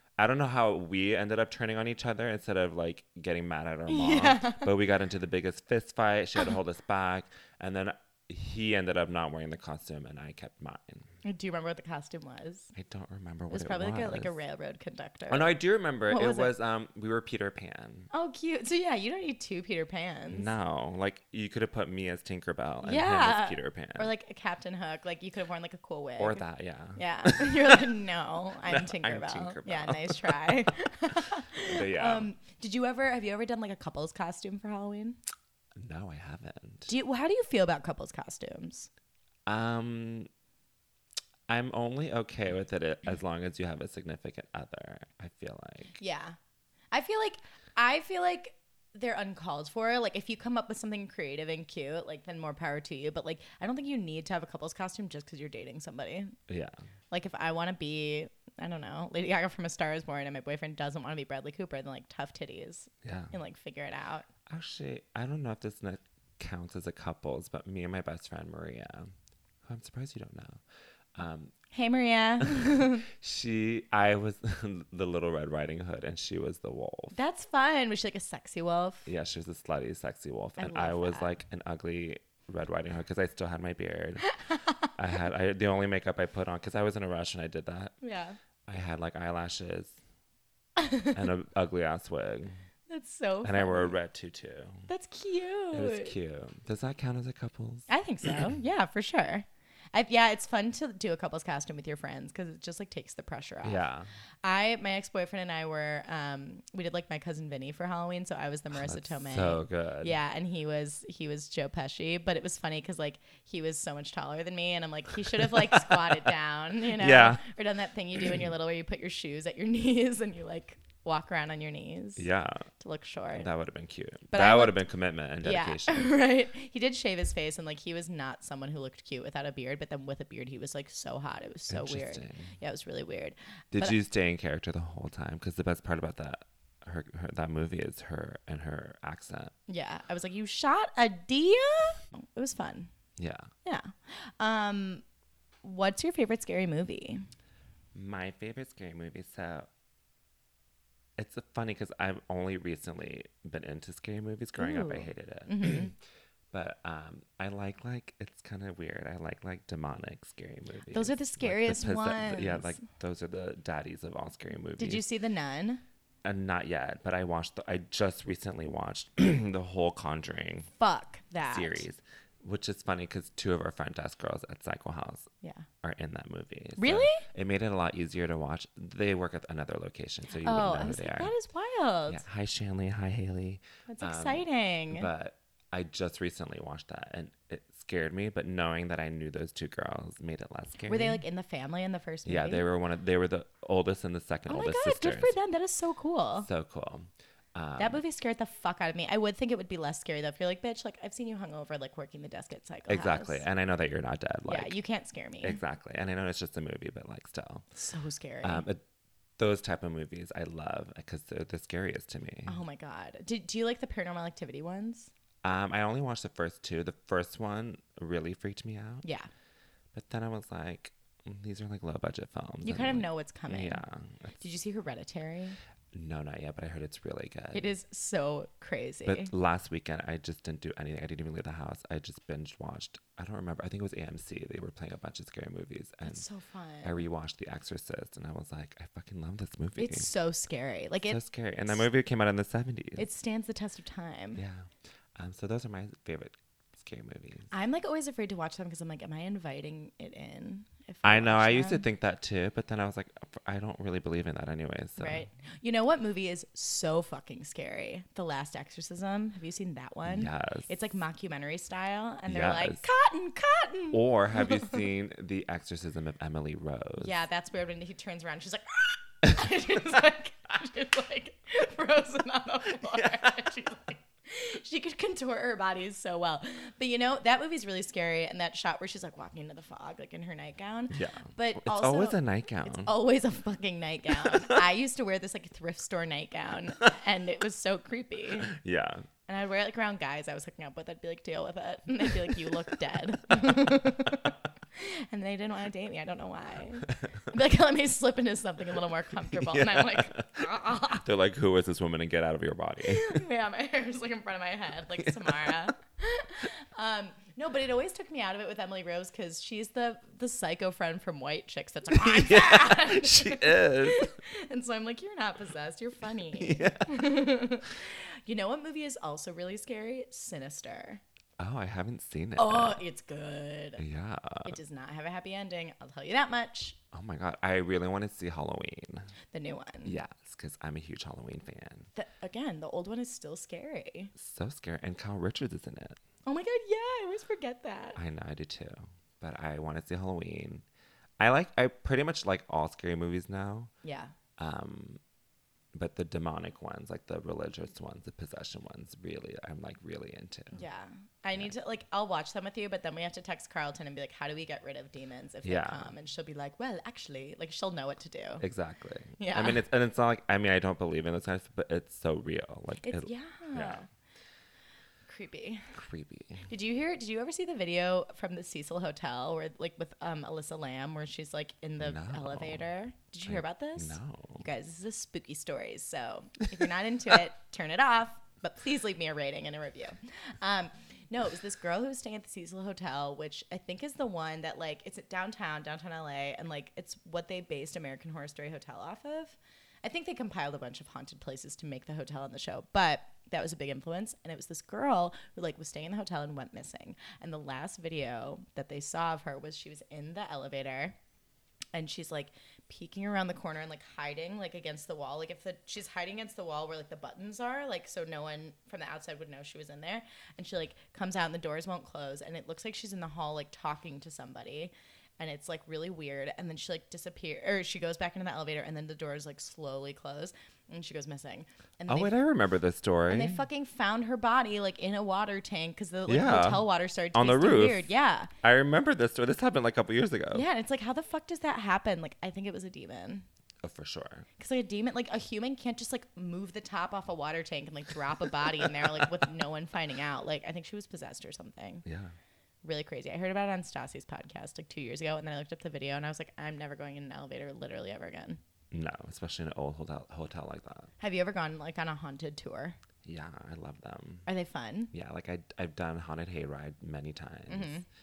I don't know how we ended up turning on each other instead of like getting mad at our mom, but we got into the biggest fist fight. She had to hold us back, and then he ended up not wearing the costume, and I kept mine. Do you remember what the costume was? I don't remember what It was probably like a like a railroad conductor. Oh no, I do remember. What it was was, it? um we were Peter Pan. Oh, cute. So yeah, you don't need two Peter Pans. No, like you could have put me as Tinkerbell and him Yeah. as Peter Pan. Or like a Captain Hook. Like you could have worn like a cool wig. Or that, yeah. Yeah. You're like, no, I'm Tinkerbell. Yeah, Tinkerbell. nice try. But yeah. um, did you ever have you ever done like a couple's costume for Halloween? no, I haven't. Do you how do you feel about couples costumes? Um, I'm only okay with it as long as you have a significant other. I feel like Yeah. I feel like I feel like they're uncalled for. Like if you come up with something creative and cute, like then more power to you. But like I don't think you need to have a couple's costume just because you're dating somebody. yeah, Like if I want to be, I don't know, Lady Gaga from A Star Is Born, and my boyfriend doesn't want to be Bradley Cooper, then like tough titties yeah. and like figure it out. Actually, I don't know if this ne- counts as a couples, but me and my best friend Maria, who I'm surprised you don't know. Um, Hey Maria, she, I was the Little Red Riding Hood, and she was the wolf. that's fun. Was she like a sexy wolf? Yeah, she was a slutty, sexy wolf, I and love I was that. like an ugly Red Riding Hood because I still had my beard. I had I, the only makeup I put on because I was in a rush and I did that. Yeah. I had like eyelashes and a ugly ass wig, That's so and I wore a red tutu. That's cute. It was cute. Does that count as a couple's? I think so. yeah, for sure. I, yeah, it's fun to do a couple's costume with your friends because it just like takes the pressure off. Yeah. I, my ex boyfriend and I were, um, we did like my cousin Vinny for Halloween, so I was the Marissa Oh, That's Tomei. So good. Yeah, and he was he was Joe Pesci, but it was funny because like he was so much taller than me, and I'm like he should have like squatted down, you know, Yeah. or done that thing you do when you're little where you put your shoes at your knees and you like walk around on your knees Yeah. to look short. That would have been cute. But I that would have been commitment and yeah, dedication. right. He did shave his face, and like he was not someone who looked cute without a beard, but then with a beard, he was like so hot. It was so weird. Interesting. Yeah, it was really weird. Did But- you stay in character the whole time? Because the best part about that her, her that movie is her and her accent. Yeah, I was like, you shot a deer. It was fun. Yeah. Yeah. Um, what's your favorite scary movie? My favorite scary movie. So it's funny because I've only recently been into scary movies. Growing up, I Ooh. Mm-hmm. hated it. But um, I like like it's kind of weird. I like like demonic scary movies. Those are the Like, scariest possess- Yeah, ones. like those are the daddies of all scary movies. Did you see The Nun? And not yet, but I watched. The, I just recently watched the whole Conjuring Fuck that series, which is funny because two of our front desk girls at Cycle House Yeah. are in that movie. so Really? It made it a lot easier to watch. They work at another location, so you Oh, wouldn't know I who was they like, are. that is wild. Yeah. Hi, Shanley. Hi, Haley. That's Um, exciting. But I just recently watched that, and it scared me. But knowing that I knew those two girls made it less scary. were they like in the family in the first movie? Yeah, they were one of. They were the oldest and the second Oh my god, oldest sisters. good for them. That is so cool. So cool. Um, that movie scared the fuck out of me. I would think it would be less scary though if you're like, bitch, like I've seen you hungover, like working the desk at Psycho. exactly, House. and I know that you're not dead. Like, yeah, you can't scare me. exactly, and I know it's just a movie, but like still. so scary. Um, it- those type of movies I love because they're the scariest to me. oh my god. Do, do you like the paranormal activity ones? Um, I only watched the first two. The first one really freaked me out, Yeah. but then I was like, "Mm, these are like low budget films. You and, kind of like, know what's coming. Yeah. It's- Did you see Hereditary? No, not yet, but I heard it's really good. It is so crazy. But last weekend I just didn't do anything. I didn't even leave the house. I just binge watched. I don't remember. I think it was AMC. They were playing a bunch of scary movies, and That's so fun. I rewatched The Exorcist, and I was like, I fucking love this movie. It's so scary. Like so it, scary. And that movie came out in the seventies. it stands the test of time. Yeah. Um, so those are my favorite scary movies. I'm like always afraid to watch them because I'm like, am I inviting it in? If I know. watch I used to them? think that too, but then I was like, I don't really believe in that anyway. So. Right. You know what movie is so fucking scary? The Last Exorcism. Have you seen that one? Yes. It's like mockumentary style, and they're like, Yes. cotton, cotton. Or have you seen The Exorcism of Emily Rose? Yeah, that's weird when he turns around. She's like, "Ah!" she's like, she's like frozen on the floor. She's like, she could contort her body so well. But you know, that movie's really scary. And that shot where she's like walking into the fog, like in her nightgown. Yeah. But It's also, always a nightgown. always a fucking nightgown. I used to wear this like thrift store nightgown, and it was so creepy. And yeah. I'd wear it like around guys I was hooking up with. I'd be like, deal with it, and they'd be like, you look dead. and they didn't want to date me. I don't know why. I'd be like, let me slip into something a little more comfortable. And I'm like, ah, They're like, who is this woman and get out of your body? yeah, my hair is like in front of my head, like Samara. um, no, but it always took me out of it with Emily Rose because she's the the psycho friend from White Chicks that's like, I'm yeah, she is. And so I'm like, you're not possessed. You're funny. you know what movie is also really scary? Sinister. Oh, I haven't seen it. Oh, it's good. Yeah. It does not have a happy ending. I'll tell you that much. Oh my God. I really want to see Halloween. The new one. Yes, because I'm a huge Halloween fan. The, again, the old one is still scary. So scary. And Kyle Richards is in it. Oh my god, yeah, I always forget that. I know, I do too. But I want to see Halloween. I like, I pretty much like all scary movies now. Yeah. Um, but the demonic ones, like the religious ones, the possession ones, really, I'm like really into. Yeah. I need to like I'll watch them with you, but then we have to text Carlton and be like, How do we get rid of demons if Yeah. they come? And she'll be like, Well, actually, like she'll know what to do. Exactly. Yeah. I mean, it's and it's not like I mean I don't believe in this kind of, but it's so real. Like It's it- yeah. yeah. Creepy. creepy. Did you hear? Did you ever see the video from the Cecil Hotel where, like, with um, Alyssa Lamb, where she's like in the No. elevator? Did you hear about this? No. You guys, this is spooky stories. So if you're not into it, turn it off. But please leave me a rating and a review. Um, No, it was this girl who was staying at the Cecil Hotel, which I think is the one that like it's at downtown, downtown LA, and like it's what they based American Horror Story Hotel off of. I think they compiled a bunch of haunted places to make the hotel in the show, but that was a big influence. And it was this girl who like was staying in the hotel and went missing. And the last video that they saw of her was she was in the elevator and she's like peeking around the corner and like hiding like against the wall like if the she's hiding against the wall where like the buttons are like so no one from the outside would know she was in there and she like comes out and the doors won't close and it looks like she's in the hall like talking to somebody and it's like really weird and then she like disappears or she goes back into the elevator and then the doors like slowly close and she goes missing and Oh they wait, I remember this story. and they fucking found her body like in a water tank because the like, Yeah. hotel water started to On the taste roof. Oh. Weird. Yeah, I remember this story. This happened like a couple years ago. yeah. And it's like, how the fuck does that happen? Like, I think it was a demon. Oh, for sure. Because like a demon, like a human can't just like move the top off a water tank and like drop a body in there like with no one finding out. Like I think she was possessed or something. Yeah. Really crazy. I heard about it on Stassi's podcast like two years ago, and then I looked up the video and I was like, I'm never going in an elevator literally ever again. No, especially in an old hotel, hotel like that. Have you ever gone like on a haunted tour? Yeah, I love them. Are they fun? Yeah, like I, I've done Haunted Hayride many times. Mm-hmm.